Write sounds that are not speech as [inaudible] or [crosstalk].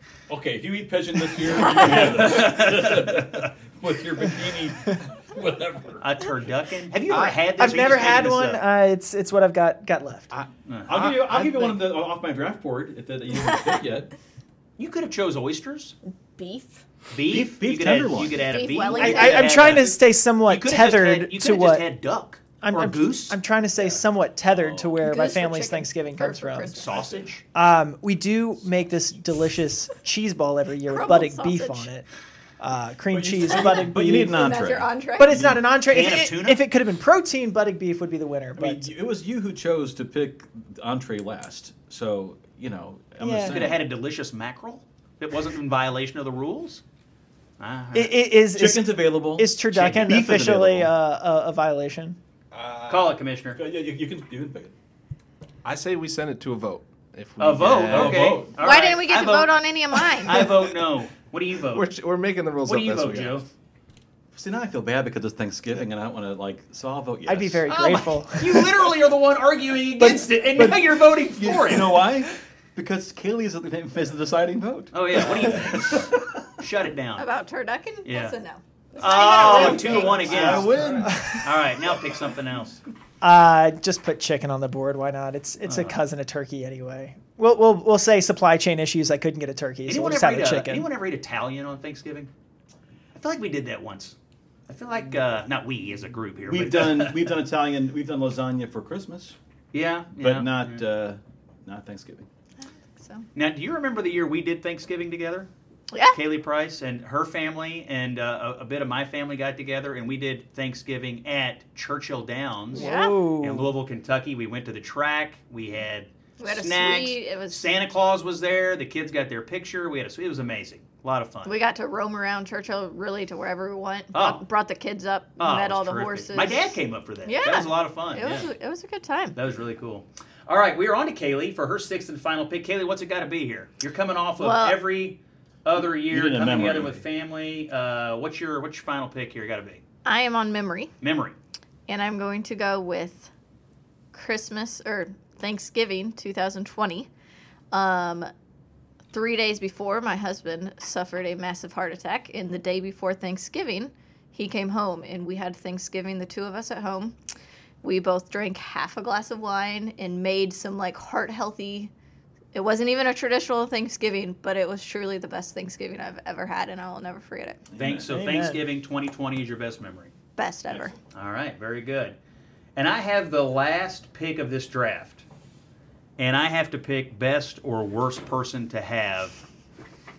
okay, if you eat pigeon this [laughs] year, you have this. [laughs] with your bikini, whatever. A turducken. Have you ever I- had this? I've or you never just making had this one. up? Uh, it's it's what I've got got left. I- I'll give you. I'll I give you one of the off my draft board that- that you haven't picked [laughs] yet. you could have chose [laughs] oysters, Beef. beef, Beef- beef you could add- tenderloin. you could add a Beef beef. Wellington. You I, could I, have I'm trying had to stay You somewhat could've just had- tethered you to could've what Just had duck I'm, or I'm- goose, Oh. I'm trying to stay somewhat tethered to where my Goose or family's chicken? Thanksgiving Bird comes for from. Christmas. sausage. Um, we do make this delicious cheese ball every year with Crumbled buttock beef on sausage. it, uh, cream But you- cheese, buttock But you beef. need an And that's entree. your entree. but it's not an entree. Can of If it, tuna? if it could have been protein, buttock beef would be the winner. I But mean, it was you who chose to pick entree last, so you know. I'm Yeah. just You could saying. have had a delicious mackerel that wasn't in violation of the rules. Ah, it, it is, is Chicken's available. is turducken Chicken. Beef is officially uh, available. a, a violation? call it, Commissioner. Uh, yeah, you, you can you can pick it. [laughs] I say we send it to a vote. If we A vote. get- A Okay. vote. All Why right. didn't we get I to vote on any of [laughs] mine? I vote no. What do you vote? We're, we're making the rules what up do you as vote, we go. Joe? See, now I feel bad because it's Thanksgiving and I don't want to like. So I'll vote yes. I'd be very Oh my- grateful. You literally are the one [laughs] arguing against it, and now you're voting for You it. know why? Because Kaylee is the, is the deciding vote. Oh yeah. What do you [laughs] think? Shut it down. [laughs] About turducken? Yeah. That's a no. It's not even a Oh, real two to thing. one again. I win. All right, now pick something [laughs] else. Uh, just put chicken on the board. Why not? It's it's Uh. a cousin of turkey anyway. We'll, we'll we'll say supply chain issues. I couldn't get a turkey, so Anyone we'll just ever, have eat a uh, chicken. anyone ever eat Italian on Thanksgiving? I feel like we did that once. I feel like uh, not we as a group here. but- [laughs] We've done we've done Italian. We've done lasagna for Christmas, yeah, but yeah, not yeah. uh, not Thanksgiving. So, Now, do you remember the year we did Thanksgiving together? yeah. Kaylee Price and her family and uh, a, a bit of my family got together, and we did Thanksgiving at Churchill Downs Yeah. in Whoa. Louisville, Kentucky. We went to the track. We had, We had a snacks. sweet- it was- Santa Claus was there. The kids got their picture. We had a. sweet- It was amazing. A lot of fun. We got to roam around Churchill, really, to wherever we went. Oh. Brought, brought the kids up, Oh, it met was all the terrific. horses. My dad came up for that. Yeah. That was a lot of fun. It was, yeah. it was a good time. That was really cool. All right, we are on to Kaylee for her sixth and final pick. Kaylee, what's it got to be here? You're coming off of Well- every other year did a coming memory. together with family. Uh, what's your what's your final pick here? Got to be I am on memory, memory. and I'm going to go with Christmas or Thanksgiving 2020. Um, three days before, my husband suffered a massive heart attack, and the day before Thanksgiving, he came home, and we had Thanksgiving, the two of us at home. We both drank half a glass of wine and made some like heart healthy. It wasn't even a traditional Thanksgiving, but it was truly the best Thanksgiving I've ever had, and I will never forget it. Thanks. So Amen. Thanksgiving 2020 is your best memory. Best ever. All right, very good. And I have the last pick of this draft, and I have to pick best or worst person to have